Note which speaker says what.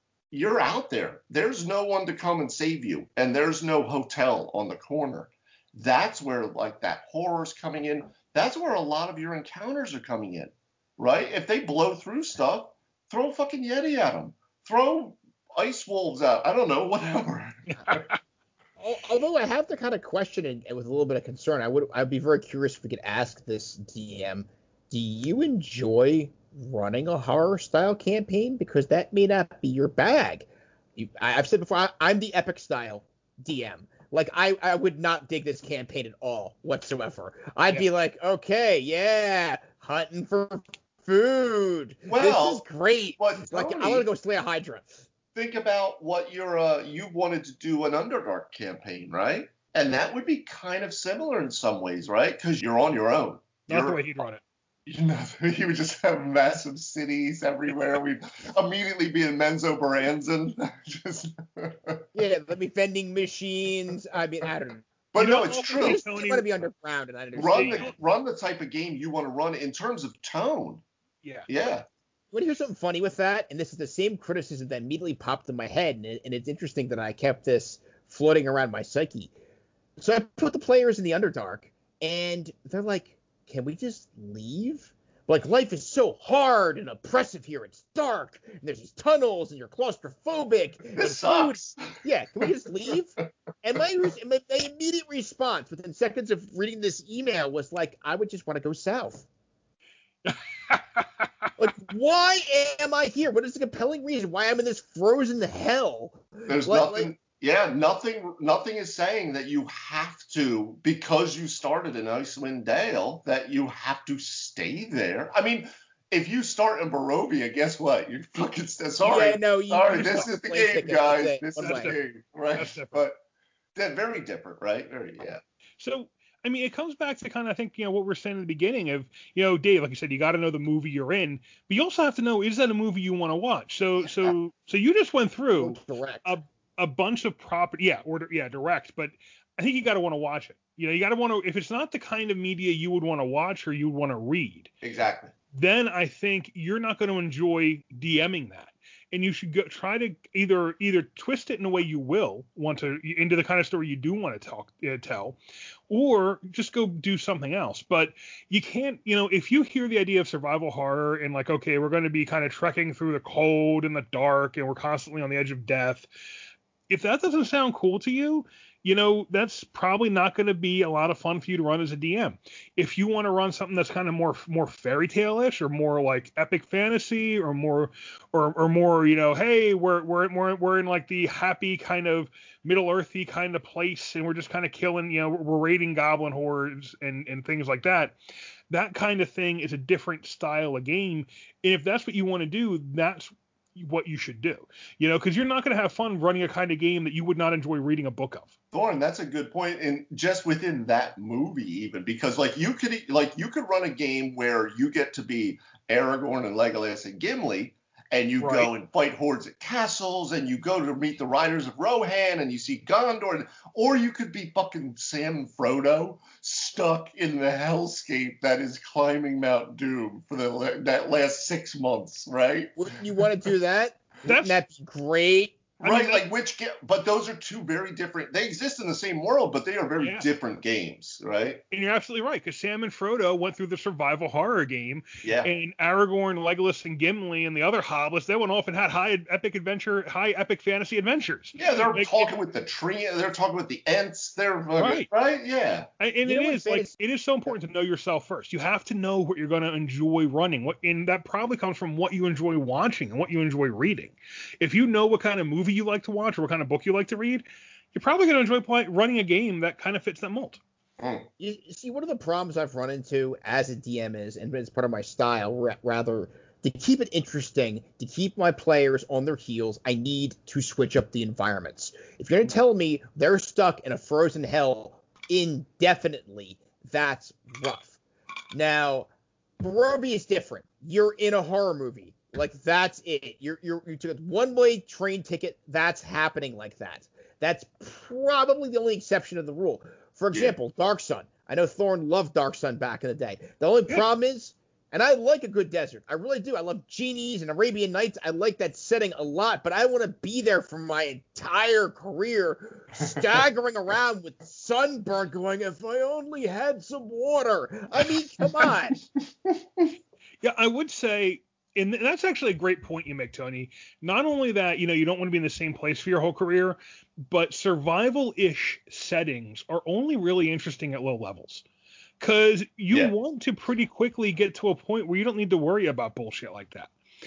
Speaker 1: you're out there. There's no one to come and save you, and there's no hotel on the corner. That's where like that horror's coming in. That's where a lot of your encounters are coming in, right? If they blow through stuff, throw a fucking Yeti at them. Throw ice wolves out. I don't know, whatever.
Speaker 2: Al- Although I have to kind of question and with a little bit of concern, I would I'd be very curious if we could ask this DM, do you enjoy running a horror style campaign? Because that may not be your bag. You, I, I've said before, I, I'm the epic style DM. Like I, I would not dig this campaign at all whatsoever. I'd be like, okay, yeah, hunting for food.
Speaker 1: Well,
Speaker 2: this is great.
Speaker 1: but
Speaker 2: Like I want to go slay a hydra.
Speaker 1: Think about what you're uh you wanted to do an Underdark campaign, right? And that would be kind of similar in some ways, right? Because you're on your own.
Speaker 3: Not
Speaker 1: You're-
Speaker 3: the way he'd run it.
Speaker 1: You know, he would just have massive cities everywhere. We'd immediately be in Menzoberranzan. just,
Speaker 2: Yeah, let me vending machines. I mean, I don't know.
Speaker 1: but
Speaker 3: You
Speaker 1: no,
Speaker 3: know,
Speaker 1: it's true.
Speaker 3: tell
Speaker 2: I just
Speaker 3: Tony-
Speaker 2: want to be underground, and I understand.
Speaker 1: Run the run the type of game you want to run in terms of tone.
Speaker 3: Yeah.
Speaker 1: Yeah.
Speaker 2: You want to hear something funny with that? And this is the same criticism that immediately popped in my head, and, it, and it's interesting that I kept this floating around my psyche. So I put the players in the Underdark, and they're like, "Can we just leave? Like life is so hard and oppressive here. It's dark, and there's these tunnels, and you're claustrophobic.
Speaker 1: This
Speaker 2: food-
Speaker 1: sucks.
Speaker 2: Yeah, can we just leave? and my, my my immediate response within seconds of reading this email was like, I would just want to go south. Like, why am I here? What is the compelling reason why I'm in this frozen hell?
Speaker 1: There's
Speaker 2: Like-
Speaker 1: nothing. yeah, nothing. Nothing is saying that you have to because you started in Icewind Dale that you have to stay there. I mean, if you start in Barovia, guess what? You're fucking st- sorry.
Speaker 2: Yeah, no, you,
Speaker 1: sorry,
Speaker 2: you
Speaker 1: this is the game,
Speaker 2: ticket,
Speaker 1: guys. This is the game, right?
Speaker 3: That's.
Speaker 1: But they're very different, right? Very, yeah.
Speaker 3: So, I mean, it comes back to kind of, I think, you know, what we're saying in the beginning of, you know, Dave, like you said, you got to know the movie you're in, but you also have to know, is that a movie you want to watch? So, so, so you just went through
Speaker 2: direct.
Speaker 3: a, a bunch of property, yeah, or yeah, direct, but I think you got to want to watch it. You know, you got to want to, if it's not the kind of media you would want to watch or you would want to read,
Speaker 1: Exactly.
Speaker 3: then I think you're not going to enjoy DMing that. And you should go, try to either either twist it in a way you will want to into the kind of story you do want to talk uh, tell, or just go do something else. But you can't, you know, if you hear the idea of survival horror and like, okay, we're going to be kind of trekking through the cold and the dark, and we're constantly on the edge of death. if that doesn't sound cool to you, you know, that's probably not going to be a lot of fun for you to run as a DM. If you want to run something that's kind of more more fairy tale-ish or more like epic fantasy or more or, or more, you know, hey, we're we're we're we're in like the happy kind of Middle Earthy kind of place and we're just kind of killing, you know, we're raiding goblin hordes and and things like that. That kind of thing is a different style of game. And if that's what you want to do, that's what you should do. You know, because you're not going to have fun running a kind of game that you would not enjoy reading a book of.
Speaker 1: Thorn, that's a good point, and just within that movie, even because like you could like you could run a game where you get to be Aragorn and Legolas and Gimli, and you
Speaker 3: Right.
Speaker 1: go and fight hordes at castles, and you go to meet the riders of Rohan, and you see Gondor, or you could be fucking Sam Frodo stuck in the hellscape that is climbing Mount Doom for the that last six months, right?
Speaker 2: Wouldn't you want to do that?
Speaker 3: That's-
Speaker 2: Wouldn't that be great?
Speaker 3: I mean,
Speaker 1: right, like which, ga- but those are two very different. They exist in the same world, but they are very
Speaker 3: Yeah.
Speaker 1: different games, right?
Speaker 3: And you're absolutely right, because Sam and Frodo went through the survival horror game,
Speaker 1: Yeah.
Speaker 3: and Aragorn, Legolas, and Gimli, and the other hobbits, they went off and had high epic adventure, high epic fantasy adventures.
Speaker 1: Yeah, they're
Speaker 3: Like,
Speaker 1: talking with the tree. They're talking with the ants, They're
Speaker 3: Right.
Speaker 1: right. Yeah.
Speaker 3: And, and
Speaker 2: You
Speaker 3: it
Speaker 2: know what
Speaker 3: is like
Speaker 2: fantasy-
Speaker 3: it is so important to know yourself first. You have to know what you're going to enjoy running. What and that probably comes from what you enjoy watching and what you enjoy reading. If you know what kind of movie you like to watch or what kind of book you like to read, you're probably going to enjoy play, running a game that kind of fits that mold.
Speaker 1: Mm.
Speaker 2: You, you see, one of the problems I've run into as a DM is, and it's part of my style, ra- rather, to keep it interesting, to keep my players on their heels, I need to switch up the environments. If you're going to tell me they're stuck in a frozen hell indefinitely, that's rough. Now, Barovia is different. You're in a horror movie. Like that's it. You're you're you took a one way train ticket. That's happening like that. That's probably the only exception of the rule. For
Speaker 1: Yeah.
Speaker 2: example, Dark Sun. I know Thorn loved Dark Sun back in the day. The only
Speaker 3: Yeah.
Speaker 2: problem is, and I like a good desert. I really do. I love genies and Arabian Nights. I like that setting a lot, but I want to be there for my entire career, staggering around with sunburn, going, if I only had some water. I mean, come on.
Speaker 3: Yeah, I would say, and that's actually a great point you make, Tony. Not only that, you know, you don't want to be in the same place for your whole career, but survival-ish settings are only really interesting at low levels. Because you
Speaker 1: Yeah.
Speaker 3: want to pretty quickly get to a point where you don't need to worry about bullshit like that.